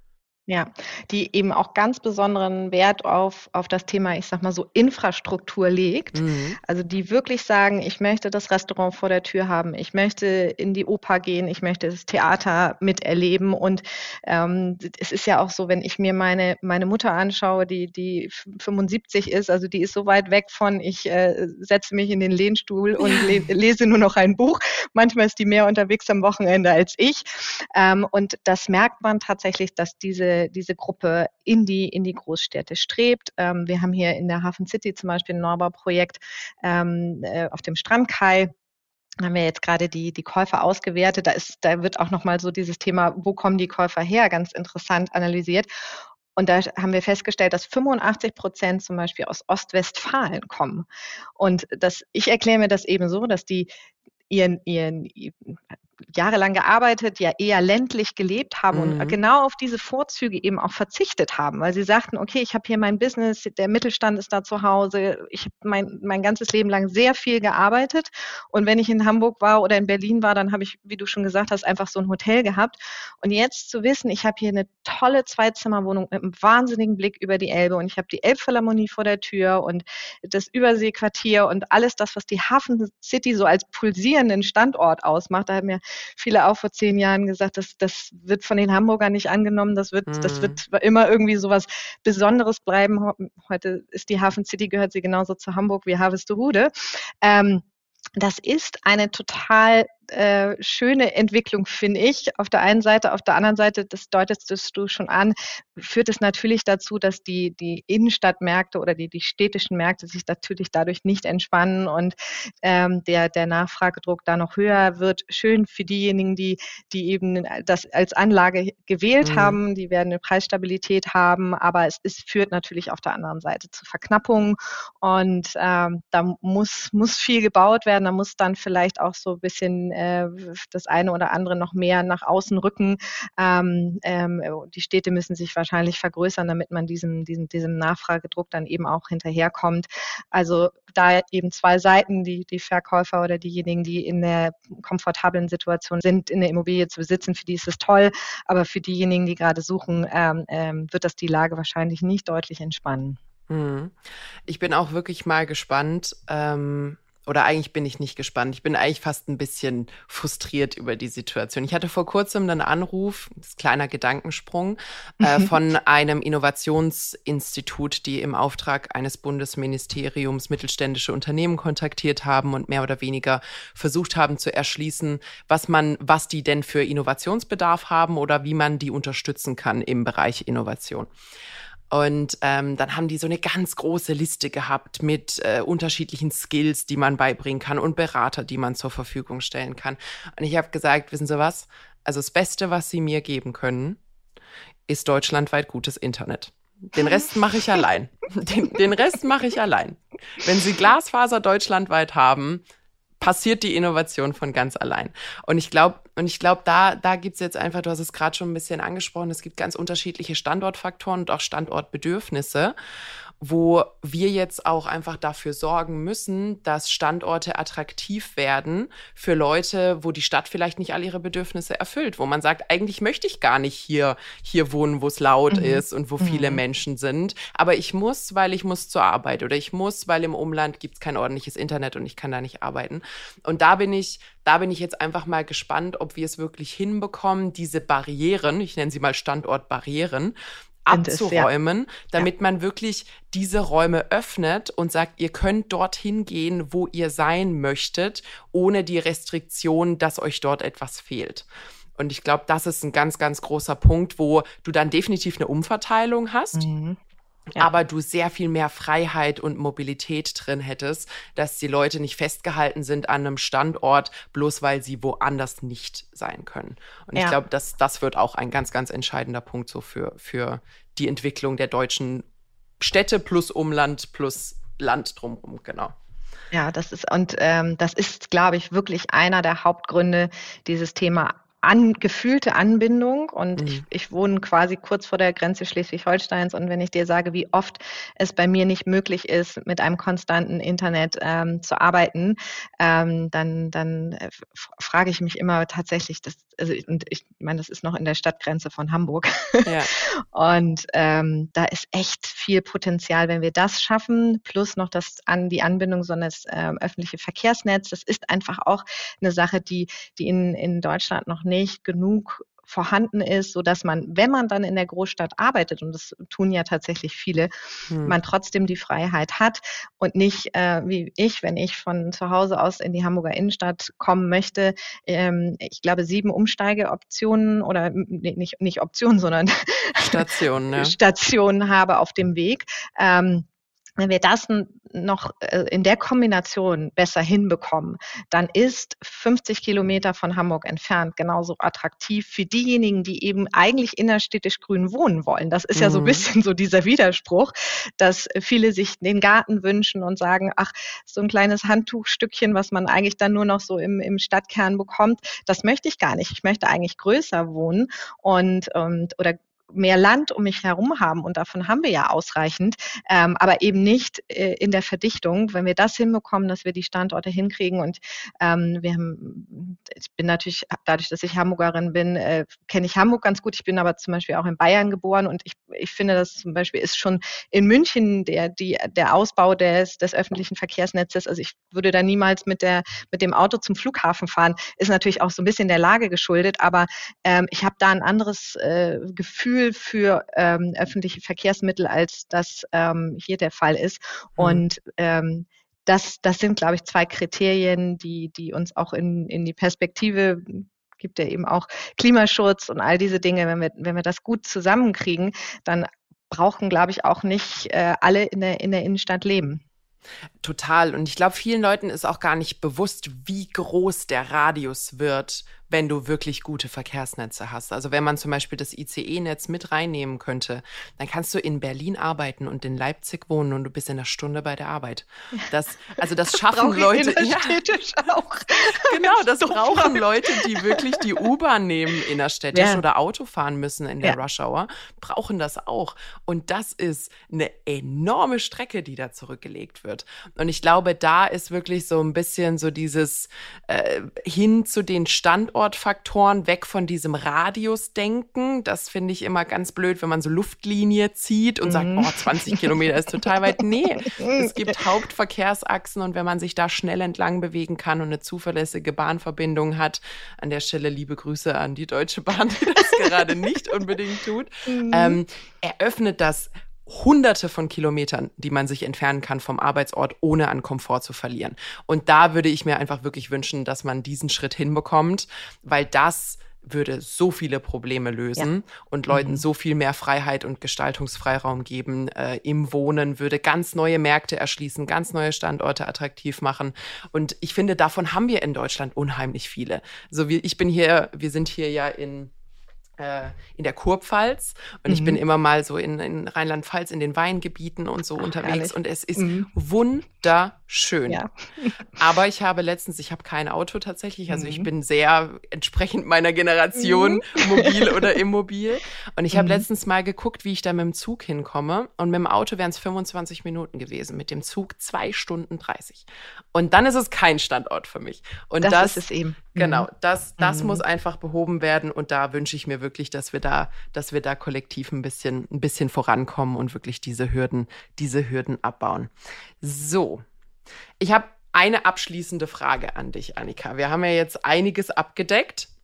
Ja, die eben auch ganz besonderen Wert auf, auf das Thema, ich sag mal so, Infrastruktur legt. Mhm. Also die wirklich sagen, ich möchte das Restaurant vor der Tür haben, ich möchte in die Oper gehen, ich möchte das Theater miterleben. Und ähm, es ist ja auch so, wenn ich mir meine, meine Mutter anschaue, die, die 75 ist, also die ist so weit weg von, ich äh, setze mich in den Lehnstuhl und le lese nur noch ein Buch. Manchmal ist die mehr unterwegs am Wochenende als ich. Ähm, und das merkt man tatsächlich, dass diese diese, Gruppe in die, in die Großstädte strebt. Ähm, wir haben hier in der Hafen City zum Beispiel ein Neubauprojekt ähm, äh, auf dem Strandkai haben wir jetzt gerade die, die Käufer ausgewertet. Da, ist, da wird auch nochmal so dieses Thema, wo kommen die Käufer her, ganz interessant analysiert. Und da haben wir festgestellt, dass 85 Prozent zum Beispiel aus Ostwestfalen kommen. Und das, ich erkläre mir das eben so, dass die ihren, ihren jahrelang gearbeitet, ja eher ländlich gelebt haben mhm. und genau auf diese Vorzüge eben auch verzichtet haben, weil sie sagten, okay, ich habe hier mein Business, der Mittelstand ist da zu Hause, ich habe mein, mein ganzes Leben lang sehr viel gearbeitet und wenn ich in Hamburg war oder in Berlin war, dann habe ich, wie du schon gesagt hast, einfach so ein Hotel gehabt und jetzt zu wissen, ich habe hier eine tolle Zweizimmerwohnung mit einem wahnsinnigen Blick über die Elbe und ich habe die Elbphilharmonie vor der Tür und das Überseequartier und alles das, was die Hafen City so als pulsierenden Standort ausmacht, da haben mir viele auch vor zehn Jahren gesagt, das, das wird von den Hamburgern nicht angenommen, das wird, mhm. das wird immer irgendwie so was Besonderes bleiben. Heute ist die Hafen City, gehört sie genauso zu Hamburg wie Harvestehude. Ähm, das ist eine total äh, schöne Entwicklung, finde ich. Auf der einen Seite, auf der anderen Seite, das deutest du schon an, führt es natürlich dazu, dass die, die Innenstadtmärkte oder die, die städtischen Märkte sich natürlich dadurch nicht entspannen und ähm, der, der Nachfragedruck da noch höher wird. Schön für diejenigen, die, die eben das als Anlage gewählt mhm. haben, die werden eine Preisstabilität haben, aber es, es führt natürlich auf der anderen Seite zu Verknappungen und ähm, da muss, muss viel gebaut werden, da muss dann vielleicht auch so ein bisschen äh, das eine oder andere noch mehr nach außen rücken. Ähm, ähm, die Städte müssen sich wahrscheinlich vergrößern, damit man diesem, diesem, diesem Nachfragedruck dann eben auch hinterherkommt. Also da eben zwei Seiten, die, die Verkäufer oder diejenigen, die in der komfortablen Situation sind, in der Immobilie zu besitzen, für die ist es toll, aber für diejenigen, die gerade suchen, ähm, ähm, wird das die Lage wahrscheinlich nicht deutlich entspannen. Mhm. Ich bin auch wirklich mal gespannt, ähm, oder eigentlich bin ich nicht gespannt. Ich bin eigentlich fast ein bisschen frustriert über die Situation. Ich hatte vor kurzem einen Anruf, das ist kleiner Gedankensprung, äh, mhm. von einem Innovationsinstitut, die im Auftrag eines Bundesministeriums mittelständische Unternehmen kontaktiert haben und mehr oder weniger versucht haben zu erschließen, was man, was die denn für Innovationsbedarf haben oder wie man die unterstützen kann im Bereich Innovation. Und ähm, dann haben die so eine ganz große Liste gehabt mit äh, unterschiedlichen Skills, die man beibringen kann und Berater, die man zur Verfügung stellen kann. Und ich habe gesagt, wissen Sie was? Also das Beste, was Sie mir geben können, ist deutschlandweit gutes Internet. Den Rest mache ich allein. Den, den Rest mache ich allein. Wenn Sie Glasfaser deutschlandweit haben, passiert die Innovation von ganz allein. Und ich glaube, und ich glaube, da, da gibt's jetzt einfach, du hast es gerade schon ein bisschen angesprochen, es gibt ganz unterschiedliche Standortfaktoren und auch Standortbedürfnisse wo wir jetzt auch einfach dafür sorgen müssen, dass Standorte attraktiv werden für Leute, wo die Stadt vielleicht nicht all ihre Bedürfnisse erfüllt, wo man sagt, eigentlich möchte ich gar nicht hier, hier wohnen, wo es laut mhm. ist und wo mhm. viele Menschen sind, aber ich muss, weil ich muss zur Arbeit oder ich muss, weil im Umland gibt es kein ordentliches Internet und ich kann da nicht arbeiten. Und da bin ich, da bin ich jetzt einfach mal gespannt, ob wir es wirklich hinbekommen, diese Barrieren, ich nenne sie mal Standortbarrieren, abzuräumen, ja. damit ja. man wirklich diese Räume öffnet und sagt, ihr könnt dorthin gehen, wo ihr sein möchtet, ohne die Restriktion, dass euch dort etwas fehlt. Und ich glaube, das ist ein ganz, ganz großer Punkt, wo du dann definitiv eine Umverteilung hast. Mhm ja. aber du sehr viel mehr Freiheit und Mobilität drin hättest, dass die Leute nicht festgehalten sind an einem Standort, bloß weil sie woanders nicht sein können. Und ja. ich glaube, das, das wird auch ein ganz, ganz entscheidender Punkt so für, für die Entwicklung der deutschen Städte plus Umland plus Land drumherum, genau. Ja, das ist und ähm, das ist, glaube ich, wirklich einer der Hauptgründe, dieses Thema an, gefühlte Anbindung und mhm. ich, ich wohne quasi kurz vor der Grenze Schleswig-Holsteins und wenn ich dir sage, wie oft es bei mir nicht möglich ist, mit einem konstanten Internet ähm, zu arbeiten, ähm, dann, dann äh, frage ich mich immer tatsächlich, das, also und ich meine, das ist noch in der Stadtgrenze von Hamburg. Ja. und ähm, da ist echt viel Potenzial, wenn wir das schaffen, plus noch das an die Anbindung so eines ähm, öffentliche Verkehrsnetz. Das ist einfach auch eine Sache, die, die in, in Deutschland noch nicht genug vorhanden ist, so dass man, wenn man dann in der Großstadt arbeitet, und das tun ja tatsächlich viele, hm. man trotzdem die Freiheit hat und nicht äh, wie ich, wenn ich von zu Hause aus in die Hamburger Innenstadt kommen möchte, ähm, ich glaube sieben Umsteigeoptionen oder nee, nicht, nicht Optionen, sondern Stationen, ja. Stationen habe auf dem Weg. Ähm, wenn wir das noch äh, in der Kombination besser hinbekommen, dann ist 50 Kilometer von Hamburg entfernt genauso attraktiv für diejenigen, die eben eigentlich innerstädtisch grün wohnen wollen. Das ist mhm. ja so ein mhm. bisschen so dieser Widerspruch, dass viele sich den Garten wünschen und sagen, ach, so ein kleines Handtuchstückchen, was man eigentlich dann nur noch so im, im Stadtkern bekommt, das möchte ich gar nicht. Ich möchte eigentlich größer wohnen und, und oder mehr Land um mich herum haben und davon haben wir ja ausreichend, ähm, aber eben nicht äh, in der Verdichtung. Wenn wir das hinbekommen, dass wir die Standorte hinkriegen und ähm, wir haben, ich bin natürlich, dadurch, dass ich Hamburgerin bin, äh, kenne ich Hamburg ganz gut. Ich bin aber zum Beispiel auch in Bayern geboren und ich, ich finde, das zum Beispiel ist schon in München der, die, der Ausbau des, des öffentlichen Verkehrsnetzes. Also ich würde da niemals mit der, mit dem Auto zum Flughafen fahren. Ist natürlich auch so ein bisschen der Lage geschuldet, aber ähm, ich habe da ein anderes äh, Gefühl Gefühl für ähm, öffentliche Verkehrsmittel, als das ähm, hier der Fall ist. Mhm. Und ähm, das, das sind, glaube ich, zwei Kriterien, die, die uns auch in, in die Perspektive gibt ja eben auch Klimaschutz und all diese Dinge. Wenn wir, wenn wir das gut zusammenkriegen, dann brauchen, glaube ich, auch nicht äh, alle in der, in der Innenstadt leben. Total. Und ich glaube, vielen Leuten ist auch gar nicht bewusst, wie groß der Radius wird, wenn du wirklich gute Verkehrsnetze hast. Also wenn man zum Beispiel das ICE-Netz mit reinnehmen könnte, dann kannst du in Berlin arbeiten und in Leipzig wohnen und du bist in einer Stunde bei der Arbeit. Das, also das schaffen Leute. Ja, auch. Genau, das brauchen Leute, die wirklich die U-Bahn nehmen innerstädtisch ja. oder Auto fahren müssen in der ja. Rush Hour, brauchen das auch. Und das ist eine enorme Strecke, die da zurückgelegt wird. Und ich glaube, da ist wirklich so ein bisschen so dieses äh, hin zu den Standorten Standortfaktoren, weg von diesem Radiusdenken. Das finde ich immer ganz blöd, wenn man so Luftlinie zieht und mhm. sagt, oh, 20 Kilometer ist total weit. Nee, es gibt Hauptverkehrsachsen und wenn man sich da schnell entlang bewegen kann und eine zuverlässige Bahnverbindung hat, an der Stelle liebe Grüße an die Deutsche Bahn, die das gerade nicht unbedingt tut, mhm. ähm, eröffnet das hunderte von Kilometern, die man sich entfernen kann vom Arbeitsort, ohne an Komfort zu verlieren. Und da würde ich mir einfach wirklich wünschen, dass man diesen Schritt hinbekommt, weil das würde so viele Probleme lösen ja. und Leuten mhm. so viel mehr Freiheit und Gestaltungsfreiraum geben äh, im Wohnen, würde ganz neue Märkte erschließen, ganz neue Standorte attraktiv machen. Und ich finde, davon haben wir in Deutschland unheimlich viele. So wie ich bin hier, wir sind hier ja in in der Kurpfalz und mhm. ich bin mhm. immer mal so in, in Rheinland-Pfalz in den Weingebieten und so Ach, unterwegs ehrlich? und es ist mhm. wunderschön. Ja. Aber ich habe letztens, ich habe kein Auto tatsächlich, also mhm. ich bin sehr entsprechend meiner Generation mhm. mobil oder immobil und ich habe mhm. letztens mal geguckt, wie ich da mit dem Zug hinkomme und mit dem Auto wären es 25 Minuten gewesen, mit dem Zug zwei Stunden 30 und dann ist es kein Standort für mich. Und das, das ist es eben. Genau, das, das muss einfach behoben werden und da wünsche ich mir wirklich wirklich, dass wir da, dass wir da kollektiv ein bisschen, ein bisschen vorankommen und wirklich diese Hürden, diese Hürden abbauen. So. Ich habe eine abschließende Frage an dich, Annika. Wir haben ja jetzt einiges abgedeckt.